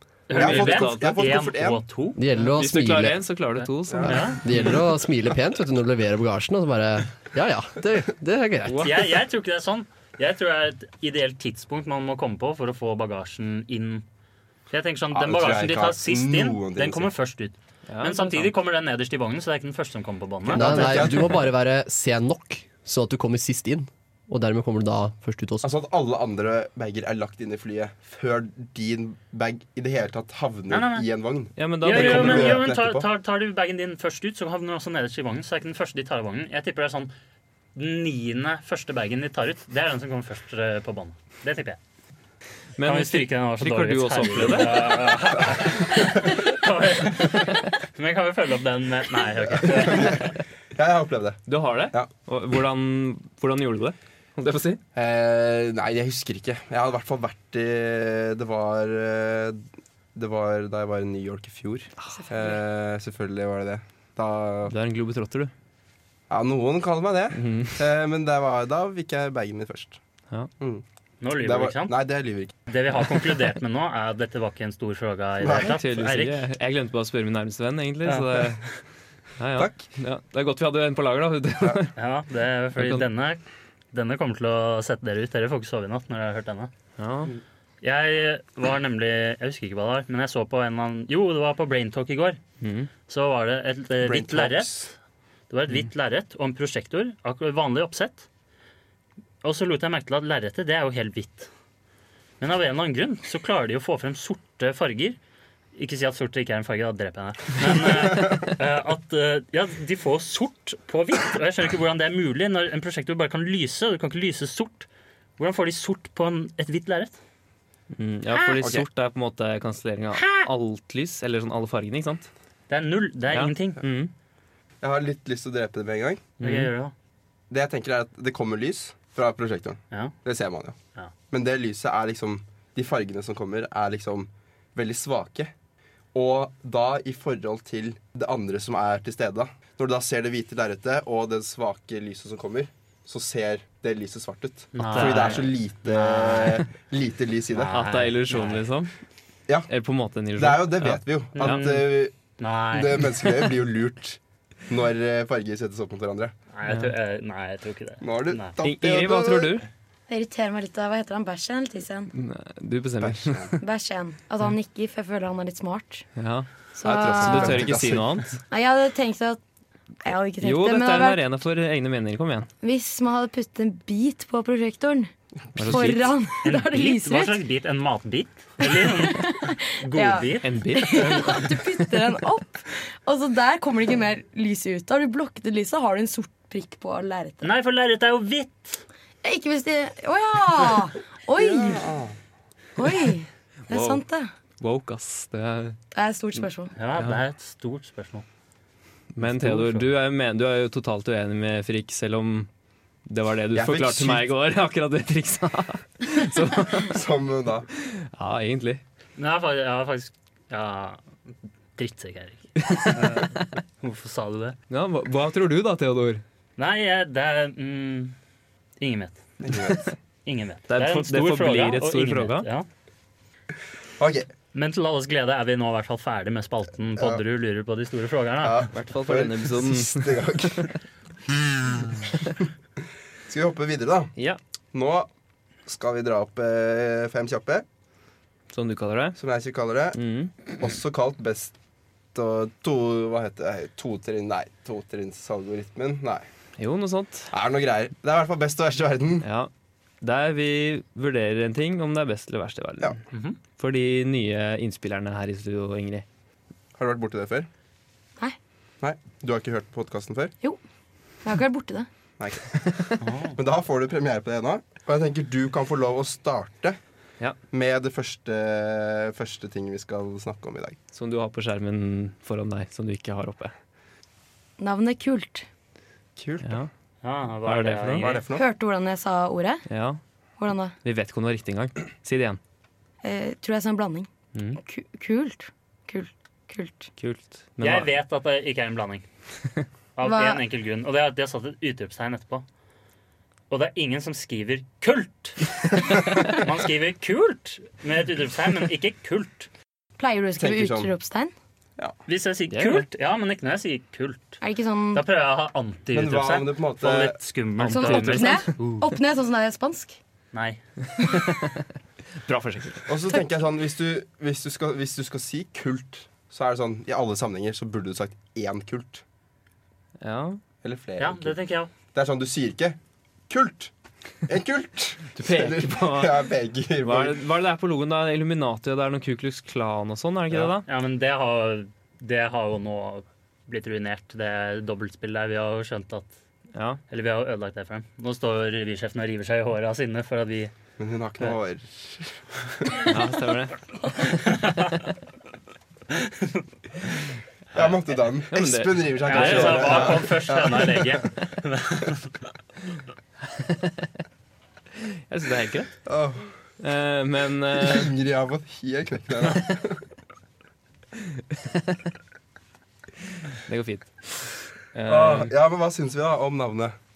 Jeg har Hører fått dere koff- jeg har fått koffert det? én. Én og to? Det gjelder å Hvis du klarer smile, én, så klarer du to. Så. Ja. det gjelder å smile pent vet du, når du leverer bagasjen, og så bare Ja ja, det, det er greit. Jeg, jeg tror ikke det er sånn. Jeg tror det er et ideelt tidspunkt man må komme på for å få bagasjen inn. For jeg tenker sånn, Ja, Den det tror jeg bagasjen de ikke tar har sist inn, noen ting den å kommer først ut. Ja, det Men er samtidig sant. kommer den nederst i vognen, så det er ikke den første som kommer på båndet. Nei, nei, du må bare være sen nok, så at du kommer sist inn. Og dermed kommer du da først ut også. Altså At alle andre bager er lagt inn i flyet før din bag i det hele tatt havner Nei, nei, nei. i en vogn. Ja, men da Jo, det jo, kommer men, du jo, til men tar, etterpå. tar, tar du bagen din først ut, så havner den også nederst i vognen. Så det er ikke den første de tar i vognen. Jeg tipper det er sånn den niende første bagen de tar ut, det er den som kommer først eh, på båndet. Det tipper jeg. Men Kan vi stryke den? den var så fikk- fikk dårlig. du også oppleve det? Herregud. Men kan vi følge opp den med Nei, ok. Ja, jeg har opplevd det. Du har det? Ja. Og Hvordan, hvordan gjorde du det? Holdt jeg på å si. Eh, nei, jeg husker ikke. Jeg hadde i hvert fall vært i Det var eh, Det var da jeg var i New York i fjor. Ah, Eh, selvfølgelig var det det. Da Du er en globetrotter, du. Ja, noen kaller meg det. Eh, men det var, da fikk jeg bagen min først. Ja. Mm. Nå Det lyver var, du, ikke sant? nei, det lyver jeg ikke. Det vi har konkludert med nå, er at dette var ikke en stor fråga i det Nei, hele tatt. Tydeligvis Eirik, ikke. Jeg glemte bare å spørre min nærmeste venn, egentlig. Ja. Så det, ja, ja. Takk. Ja, det er godt vi hadde en på lager, da. ja, det er fordi Jeg kan- denne, denne kommer til å sette dere ut. Dere får ikke sove i natt når dere har hørt denne. Ja. Jeg var nemlig Jeg husker ikke hva det var, men jeg så på en eller annen Jo, det var på Braintalk i går. Mhm. Så var det et eh, Brain hvitt lerret. Talks. Det var et Mm. hvitt lerret og en prosjektor. akkurat Vanlig oppsett. Og så lot jeg merke til at lerretet det er jo helt hvitt. Men av en eller annen grunn så klarer de å få frem sorte farger. Ikke si at sort ikke er en farge, da dreper jeg deg. Men eh, eh, at eh, ja, de får sort på hvitt. Og jeg skjønner ikke hvordan det er mulig når en prosjektor bare kan lyse. og du kan ikke lyse sort. Hvordan får de sort på en, et hvitt lerret? Mm, ja, fordi Ok. sort er på en måte kansellering av alt lys, eller sånn alle fargene, ikke sant? Det er null. Det er Ja. ingenting. Mm. Jeg har litt lyst til å drepe det med en gang. Ok, gjør det da. Det jeg tenker er at det kommer lys fra prosjektoren. Ja. Det ser man jo. Ja. Men det lyset er liksom De fargene som kommer, er liksom veldig svake. Og da i forhold til det andre som er til stede. da. Når du da ser det hvite lerretet og det svake lyset som kommer, så ser det lyset svart ut. Nei. Fordi det er så lite, lite lys i det. At det er illusjon, Nei. liksom? Ja. Eller på en måte en illusjon? Det er jo, det vet vi jo. Ja. At eh, Nei. det menneskelige blir jo lurt når eh, farger settes opp mot hverandre. Nei, jeg tror, eh, nei, jeg tror ikke det. Nå har du Nei. tatt I- Ingrid, hva tror du? Det irriterer meg litt av Hva heter han? Bæsjen eller Tissen? Nei, Du bestemmer. Bæsj. Bæsjen. At Altså, han nikker, for jeg føler han er litt smart. Ja. Så Jeg tror også Så du det tør ikke si noe annet? Nei, jeg hadde tenkt at Nei, Jeg hadde ikke tenkt Jo, det, men dette det er en hadde vært, arena for egne meninger. Kom igjen. hvis man hadde puttet en bit på prosjektoren Hva slags bit? foran, En bit? da det Hva lyser ut. slags bit? En matbit? Eller en Ja. godbit? En bit? At du putter den opp, og så der kommer det ikke mer lys ut. Da har du blokket ut lyset, har du en sort prikk på lerretet. Nei, for lerret er jo hvitt! Ja, Ikke hvis de Å ja! Oi! Oi! Det er Wow. sant, det. Woke, ass. Det er... Det er et stort spørsmål. Ja, det er et stort spørsmål. Men Theodor, du er, men, du er jo totalt uenig med Frikk, selv om det var det du Jeg fikk forklarte sykt- meg i går. Akkurat det trikset. Som da Ja, egentlig. Men jeg har fa- jeg har faktisk Ja, drittsekk, Erik. Eh, Hvorfor sa du det? Ja, hva, hva tror du da, Theodor? Nei, jeg- det er mm, Ingen vet. Ingen vet. Ingen vet. Det er for- det forblir et og stor ingen fråga. vet, Ja. OK. Men til alles glede er vi nå i hvert fall ferdig med spalten Podderud lurer på de store Ja, frågerne. I hvert fall for denne episoden. siste gang. Skal vi hoppe videre, da? Ja, Nå skal vi dra opp eh, fem kjappe, Som du kaller det. som jeg ikke kaller det. Mm. Også kalt best og to Hva heter det? Totrinn? Nei. Totrinnsalgoritmen? Nei. Jo, noe sånt. Det er noe greier. Det er i hvert fall best og verst i verden. Ja. Der vi vurderer en ting, om det er best eller verst i verden. Ja. Mhm. For de nye innspillerne her i studio, Ingrid. Har du vært borti det før? Nei. Nei? Du har ikke hørt på podkasten før? Jeg har ikke vært borti det. Nei. ok. Men da får du premiere på det ennå. Og jeg tenker du kan få lov å starte Ja. med det første, første ting vi skal snakke om i dag. Som du har på skjermen foran deg, som du ikke har oppe. Navnet Kult. Kult. Ja, Ja, Hva er det for noe? Hva er det for noe? Hørte du hvordan jeg sa ordet? ja. Hvordan da? Vi vet ikke om det var riktig engang. Si det igjen. Eh, tror jeg sa en blanding. Mm. Ku- Kult. Kult. Kult. Kult. Jeg hva- vet at det ikke er en blanding. Av Hva- én enkel grunn. Og det er at de har satt et utropstegn etterpå. Og det er ingen som skriver 'kult'. Man skriver 'kult' med et utropstegn, men ikke 'kult'. Pleier du å Tenker skrive sånn. utropstegn? Hvis jeg sier Jeg gjør 'kult', ja, men ikke når jeg sier 'kult'. Er det ikke sånn Da prøver jeg å Men ha hva om anti-utropstegn. det på en måte Få litt skummelt. Sånn opp utropstegn. ned? Opp ned, sånn som det er i spansk? Nei. Bra forsøk. Og så tenker jeg sånn, hvis du, hvis, du skal, hvis du skal si kult, så er det sånn I alle sammenhenger så burde du sagt én kult. Ja. Eller flere. Ja, det kult. tenker jeg òg. Det er sånn, du sier ikke 'kult'. En kult! Du peker på Ja, jeg peker på Hva er, det, hva er det der på logoen? da? Illuminati, og det er noen Kuklux Klan og sånn, er det ikke det? da? Ja, men det har, det har jo nå blitt ruinert, det dobbeltspillet der. Vi har jo skjønt at Ja. Eller vi har jo ødelagt det for dem. Nå står revysjefen og river seg i håret av sinne for at vi Men hun har ikke noe hår. ja, stemmer det. Jeg måtte ta den. men det- Espen river seg Nei, kanskje i altså, Hva håret. kom først, denne eller egget? Jeg syns det er helt greit. Ja. Åh, Eh, men eh, Ingrid har fått helt knekk der. da. det går fint. Eh, Åh, Ja, men hva syns vi da om navnet?